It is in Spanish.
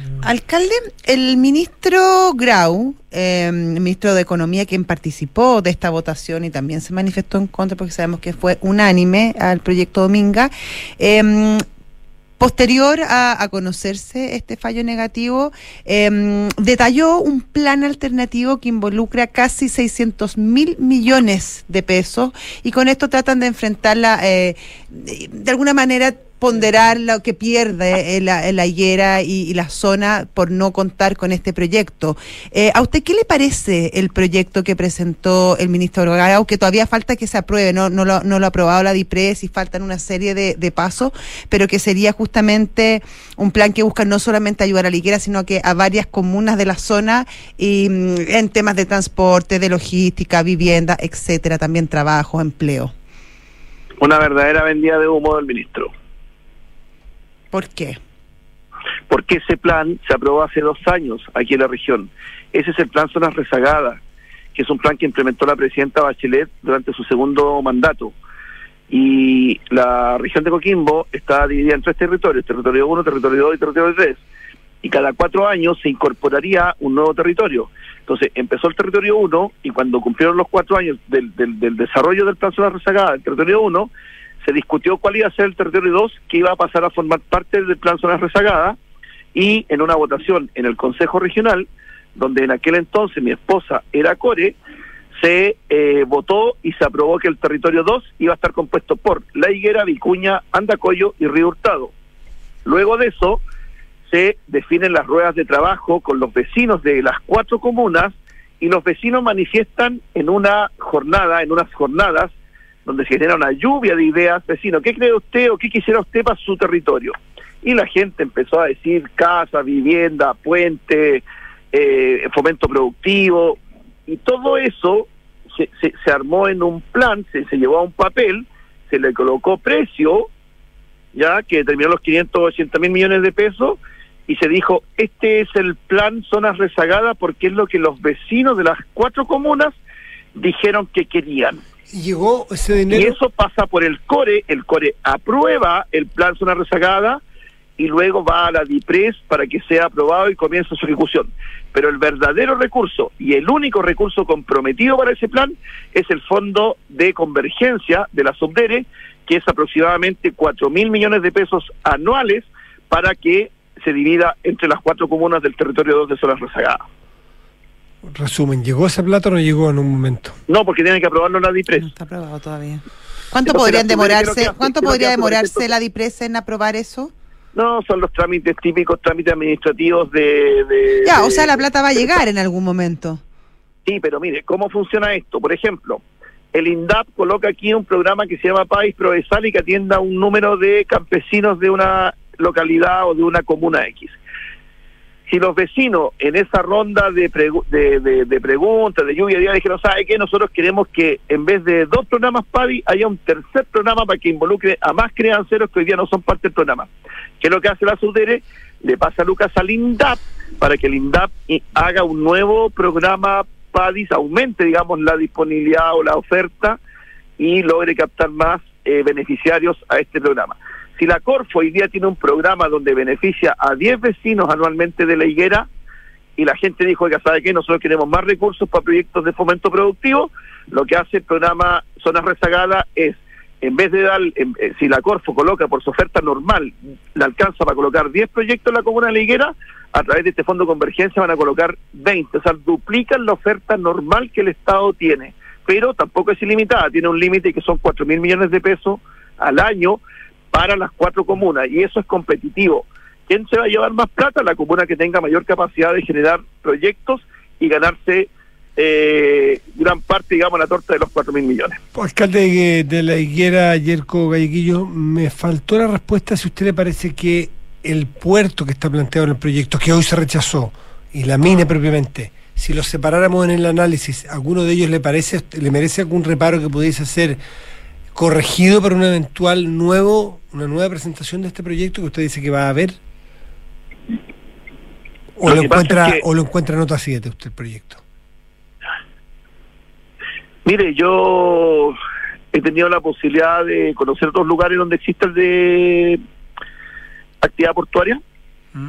Alcalde, el ministro Grau, eh, ministro de Economía, quien participó de esta votación y también se manifestó en contra porque sabemos que fue unánime al proyecto Dominga, eh, Posterior a, conocerse este fallo negativo, eh, detalló un plan alternativo que involucra casi 600 mil millones de pesos y con esto tratan de enfrentarla, eh, de alguna manera ponderar lo que pierde la, la higuera y, la zona por no contar con este proyecto. Eh, ¿A usted qué le parece el proyecto que presentó el ministro Grau, que todavía falta que se apruebe? No, no, lo, ha aprobado la DIPRES y faltan una serie de, de pasos, pero que sería justamente un plan que busca no solamente ayudar a la higuera, sino que a varias comunas de la zona y mm, en temas de transporte, de logística, vivienda, etcétera, también trabajo, empleo. Una verdadera vendida de humo del ministro. ¿Por qué? Porque ese plan se aprobó hace dos años aquí en la región. Ese es el plan Zonas Rezagadas, que es un plan que implementó la presidenta Bachelet durante su segundo mandato. Y la región de Coquimbo está dividida en tres territorios, territorio 1, territorio 2 y territorio 3. Y cada cuatro años se incorporaría un nuevo territorio. Entonces empezó el territorio 1 y cuando cumplieron los cuatro años del, del, del desarrollo del plan Zonas Rezagadas del territorio 1, se discutió cuál iba a ser el territorio 2 que iba a pasar a formar parte del plan Zonas Rezagadas y en una votación en el Consejo Regional, donde en aquel entonces mi esposa era core, se eh, votó y se aprobó que el territorio 2 iba a estar compuesto por La Higuera, Vicuña, Andacoyo y Río Hurtado. Luego de eso se definen las ruedas de trabajo con los vecinos de las cuatro comunas y los vecinos manifiestan en una jornada, en unas jornadas, donde se genera una lluvia de ideas, vecino, ¿qué cree usted o qué quisiera usted para su territorio? Y la gente empezó a decir casa, vivienda, puente, eh, fomento productivo, y todo eso se, se, se armó en un plan, se, se llevó a un papel, se le colocó precio, ya que determinó los 580 mil millones de pesos, y se dijo, este es el plan Zonas Rezagadas porque es lo que los vecinos de las cuatro comunas dijeron que querían. ¿Y llegó ese Y dinero? eso pasa por el CORE, el CORE aprueba el plan Zona Rezagada y luego va a la DIPRES para que sea aprobado y comience su ejecución. Pero el verdadero recurso y el único recurso comprometido para ese plan es el Fondo de Convergencia de la Subdere, que es aproximadamente 4 mil millones de pesos anuales para que se divida entre las cuatro comunas del territorio 2 de Zonas Rezagadas. Resumen, ¿llegó esa plata o no llegó en un momento? No, porque tienen que aprobarlo la DIPRES. No está aprobado todavía. ¿Cuánto Entonces, podrían demorarse? hace- ¿Cuánto podría ese demorarse la DIPRES en aprobar eso? No, son los trámites típicos, trámites administrativos de... de- Ya, o sea, la plata va a llegar en algún momento. Sí, pero mire, ¿cómo funciona esto? Por ejemplo, el INDAP coloca aquí un programa que se llama País Progresal y que atienda un número de campesinos de una localidad o de una comuna X. Si los vecinos en esa ronda de, de, de- de preguntas, de lluvia día, dijeron, ¿sabe qué? Nosotros queremos que en vez de dos programas PADI haya un tercer programa para que involucre a más crianceros que hoy día no son parte del programa. ¿Qué es lo que hace la SUDERE? Le pasa a Lucas al INDAP para que el INDAP haga un nuevo programa PADIS, aumente, digamos, la disponibilidad o la oferta y logre captar más eh, beneficiarios a este programa. Si la Corfo hoy día tiene un programa donde beneficia a 10 vecinos anualmente de la higuera y la gente dijo, oiga, ¿sabe qué? Nosotros queremos más recursos para proyectos de fomento productivo, lo que hace el programa Zonas Rezagadas es, en vez de dar, eh, si la Corfo coloca por su oferta normal, le alcanza para colocar 10 proyectos en la comuna de la higuera, a través de este fondo de convergencia van a colocar 20, o sea, duplican la oferta normal que el Estado tiene, pero tampoco es ilimitada, tiene un límite que son 4 mil millones de pesos al año para las cuatro comunas, y eso es competitivo. ¿Quién se va a llevar más plata? La comuna que tenga mayor capacidad de generar proyectos y ganarse eh, gran parte, digamos, la torta de los 4 mil millones. Alcalde de, de la higuera, Yerko Galleguillo, me faltó la respuesta si usted le parece que el puerto que está planteado en el proyecto, que hoy se rechazó, y la mina propiamente, si los separáramos en el análisis, ¿alguno de ellos le parece, le merece algún reparo que pudiese ser corregido para un eventual nuevo, una nueva presentación de este proyecto que usted dice que va a haber? ¿O Lo encuentra, es que- o lo encuentra nota 7 usted el proyecto? Mire, yo he tenido la posibilidad de conocer otros lugares donde existe el de actividad portuaria